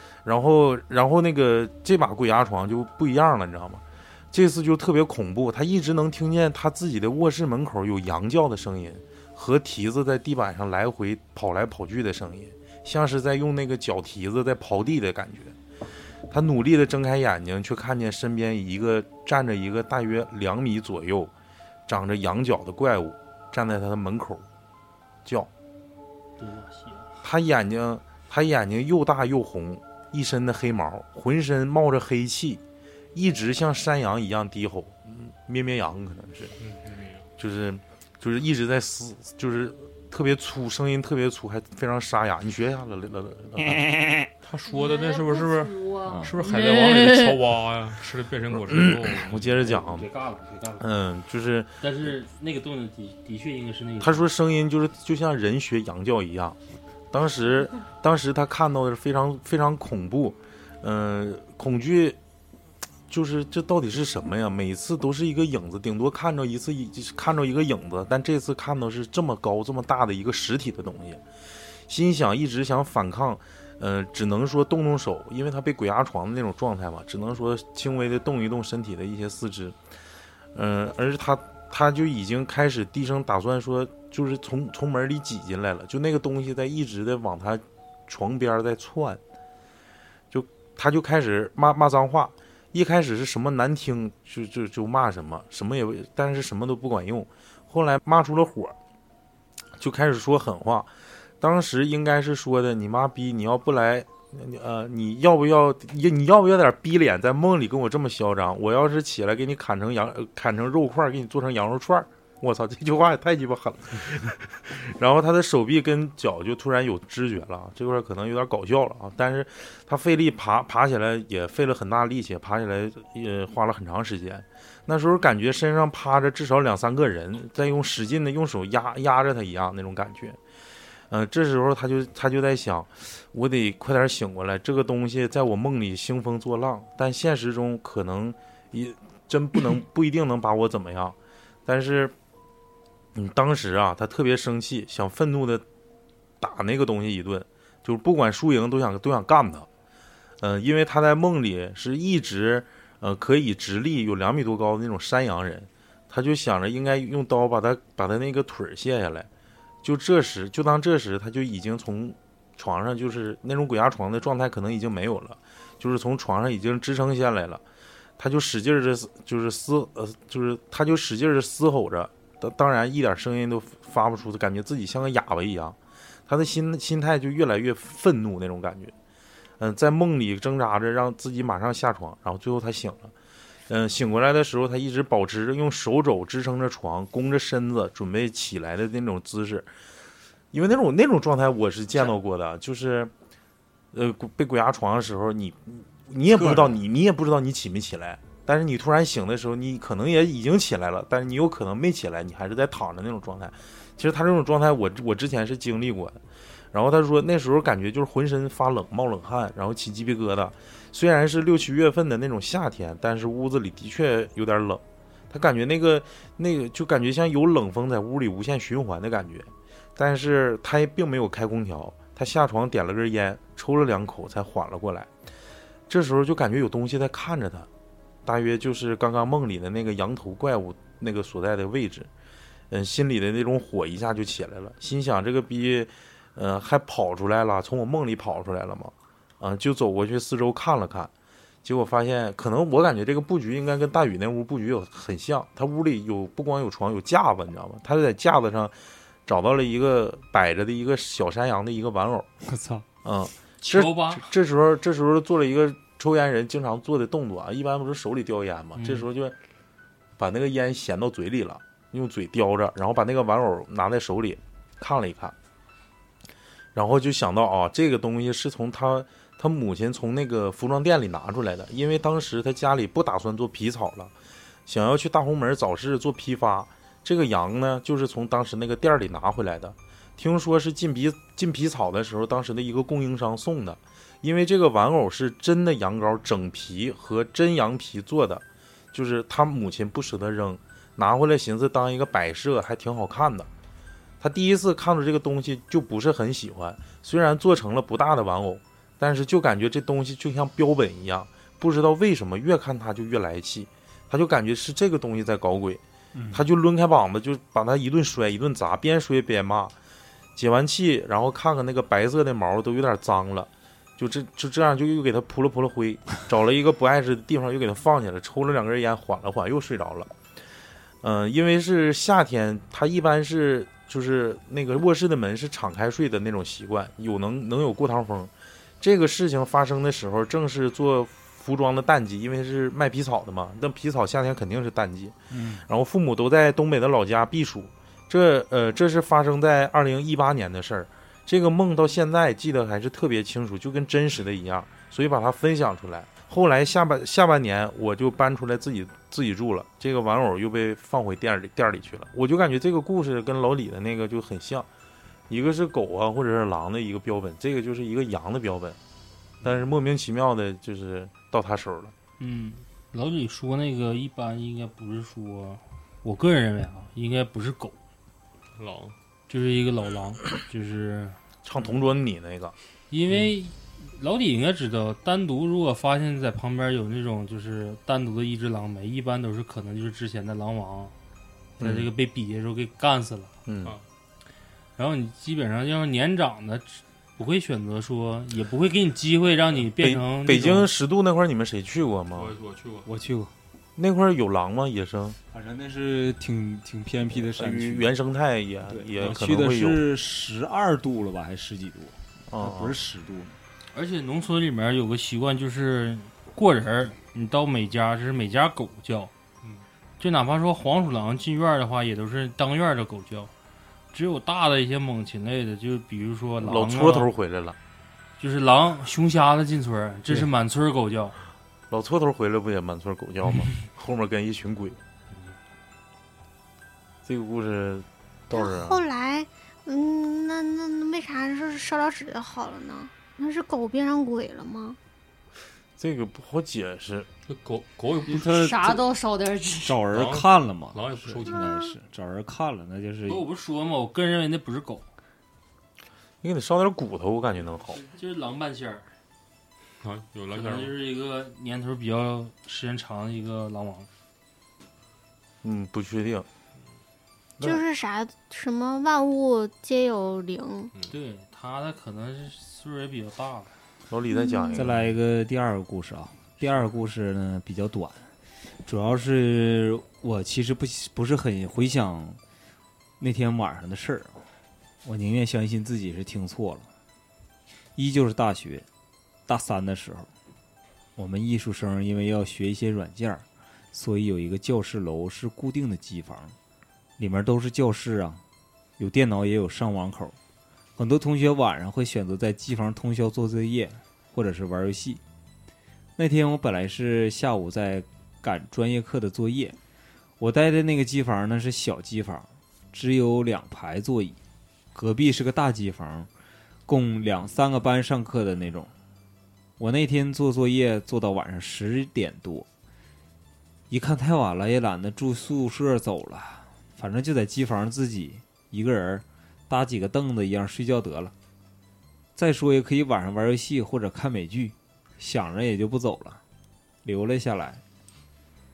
然后然后那个这把鬼压床就不一样了，你知道吗？这次就特别恐怖，他一直能听见他自己的卧室门口有羊叫的声音和蹄子在地板上来回跑来跑去的声音，像是在用那个脚蹄子在刨地的感觉。他努力地睁开眼睛，却看见身边一个站着一个大约两米左右、长着羊角的怪物，站在他的门口叫。多纳西亚他眼睛，他眼睛又大又红，一身的黑毛，浑身冒着黑气，一直像山羊一样低吼，嗯咩咩羊可能是，就是就是一直在嘶，就是特别粗，声音特别粗，还非常沙哑。你学一下了，了了了，他说的那是不是是哎不是啊是？是不是海贼王里的乔蛙呀？吃了变身果之后，嗯我接着讲啊，别尬了，别尬了。嗯，就是但是那个动作的的确应该是那个。他说声音就是就像人学羊叫一样，当时当时他看到的是非常非常恐怖，嗯、恐惧，就是这到底是什么呀？每次都是一个影子，顶多看着一次一就是看着一个影子，但这次看到是这么高这么大的一个实体的东西，心想一直想反抗。呃，只能说动动手，因为他被鬼压床的那种状态嘛，只能说轻微的动一动身体的一些四肢，嗯、而他他就已经开始低声打算说，就是从从门里挤进来了，就那个东西在一直在往他床边儿在窜，就他就开始骂骂脏话，一开始是什么难听就就就骂什么，什么也不但是什么都不管用，后来骂出了火，就开始说狠话，当时应该是说的你妈逼，你要不来。呃，你要不要？你你要不要点逼脸？在梦里跟我这么嚣张？我要是起来给你砍成羊，呃砍成肉块儿，给你做成羊肉串儿我操，这句话也太鸡巴狠了。然后他的手臂跟脚就突然有知觉了，啊这块儿可能有点搞笑了啊。但是他费力爬爬起来也费了很大力气，爬起来也花了很长时间。那时候感觉身上趴着至少两三个人，在用使劲的用手压压着他一样那种感觉。嗯、这时候他就他就在想，我得快点醒过来，这个东西在我梦里兴风作浪，但现实中可能也真不能不一定能把我怎么样。但是，嗯，当时啊，他特别生气，想愤怒的打那个东西一顿，就是不管输赢都想都想干他。嗯、因为他在梦里是一直呃可以直立有两米多高的那种山羊人，他就想着应该用刀把他把他那个腿儿卸下来。就这时，就当这时，他就已经从床上就是那种鬼压床的状态，可能已经没有了，就是从床上已经支撑下来了。他就使劲儿的，就是嘶，呃，就是他就使劲儿的嘶吼着，当当然一点声音都发不出，感觉自己像个哑巴一样。他的心心态就越来越愤怒那种感觉。嗯、在梦里挣扎着，让自己马上下床，然后最后他醒了。嗯、醒过来的时候，他一直保持着用手肘支撑着床，弓着身子准备起来的那种姿势，因为那种那种状态我是见到过的，就是，呃，被鬼压床的时候，你你也不知道你你也不知道你起没起来，但是你突然醒的时候，你可能也已经起来了，但是你有可能没起来，你还是在躺着那种状态。其实他这种状态我，我之前是经历过的。然后他说那时候感觉就是浑身发冷，冒冷汗，然后起鸡皮疙瘩。虽然是六七月份的那种夏天，但是屋子里的确有点冷。他感觉那个那个就感觉像有冷风在屋里无限循环的感觉，但是他也并没有开空调。他下床点了根烟，抽了两口才缓了过来。这时候就感觉有东西在看着他，大约就是刚刚梦里的那个羊头怪物那个所在的位置。嗯，心里的那种火一下就起来了，心想这个逼，呃，还跑出来了，从我梦里跑出来了吗？啊、就走过去四周看了看，结果发现，可能我感觉这个布局应该跟大宇那屋布局有很像。他屋里有不光有床，有架子，你知道吗？他就在架子上找到了一个摆着的一个小山羊的一个玩偶，我操，嗯，这乔巴这时候这时候做了一个抽烟人经常做的动作啊，一般不是手里叼烟嘛，嗯这时候就把那个烟衔到嘴里了，用嘴叼着，然后把那个玩偶拿在手里看了一看，然后就想到啊，这个东西是从他他母亲从那个服装店里拿出来的，因为当时他家里不打算做皮草了，想要去大红门早市做批发。这个羊呢，就是从当时那个店儿里拿回来的。听说是进皮进皮草的时候，当时的一个供应商送的，因为这个玩偶是真的羊羔整皮和真羊皮做的，就是他母亲不舍得扔，拿回来寻思当一个摆设还挺好看的。他第一次看到这个东西就不是很喜欢，虽然做成了不大的玩偶，但是就感觉这东西就像标本一样，不知道为什么越看它就越来气，他就感觉是这个东西在搞鬼，他就抡开膀子就把他一顿摔一顿砸，边摔边骂。解完气，然后看看那个白色的毛都有点脏了，就这就这样就又给它扑了扑了灰，找了一个不碍事的地方又给它放下了，抽了两根烟缓了缓，又睡着了。嗯、因为是夏天，它一般是就是那个卧室的门是敞开睡的那种习惯，有能能有过堂风。这个事情发生的时候，正是做服装的淡季，因为是卖皮草的嘛，那皮草夏天肯定是淡季。嗯，然后父母都在东北的老家避暑。这呃，这是发生在二零一八年的事儿。这个梦到现在记得还是特别清楚，就跟真实的一样，所以把它分享出来。后来下半下半年我就搬出来自己自己住了，这个玩偶又被放回店里店里去了。我就感觉这个故事跟老李的那个就很像，一个是狗啊或者是狼的一个标本，这个就是一个羊的标本，但是莫名其妙的就是到他手了。嗯，老李说那个一般应该不是说，我个人认为啊，应该不是狗，老就是一个老 狼，就是唱同桌的你那个，因为老李应该知道，单独如果发现在旁边有那种就是单独的一只狼没，一般都是可能就是之前的狼王，在这个被比的时候给干死了。嗯啊然后你基本上要是年长的，不会选择说，也不会给你机会让你变成北那种京十渡那块儿你们谁去过吗？我我去过，我去过，那块儿有狼吗？野生呃反正那是挺挺偏僻的山区。原生态也对也我可去能的会有是十二度了吧，还是十几度？啊，不是十度呢。而且农村里面有个习惯就是过人儿，你到每家这是每家狗叫，嗯，就哪怕说黄鼠狼进院儿的话，也都是当院儿的狗叫。只有大的一些猛禽类的，就比如说狼、啊、老搓头回来了，就是狼、熊瞎子进村儿，这是对满村儿狗叫。老搓头回来不也满村狗叫 吗？后面跟一群鬼。这个故事到这儿后啊，来，嗯，那那那为啥是烧烧纸就好了呢？那是狗变成鬼了吗？这个不好解释。这狗狗也不他啥都烧点儿纸。找人看了嘛？狼也不收应钱，该是找人看了，那就是不是我不是说嘛，我个人认为那不是狗，你给你烧点骨头，我感觉能好。就是狼半仙儿，啊，有可蓝天能就儿是一个年头比较时间长的一个狼王。嗯，不确定。那就是啥什么万物皆有灵，嗯对他，他可能是岁数也比较大了。老李再讲一嗯再个，来一个第二个故事啊，第二个故事呢比较短，主要是我其实不不是很回想那天晚上的事儿啊，我宁愿相信自己是听错了。依旧是大学大三的时候，我们艺术生因为要学一些软件儿，所以有一个教室楼是固定的机房，里面都是教室啊，有电脑也有上网口。很多同学晚上会选择在机房通宵做作业，或者是玩游戏。那天我本来是下午在赶专业课的作业，我待的那个机房呢是小机房，只有两排座椅，隔壁是个大机房，供两三个班上课的那种。我那天做作业做到晚上十点多，一看太晚了，也懒得住宿舍走了，反正就在机房自己一个人儿搭几个凳子一样睡觉得了。再说也可以晚上玩游戏或者看美剧，想着也就不走了，留了下来。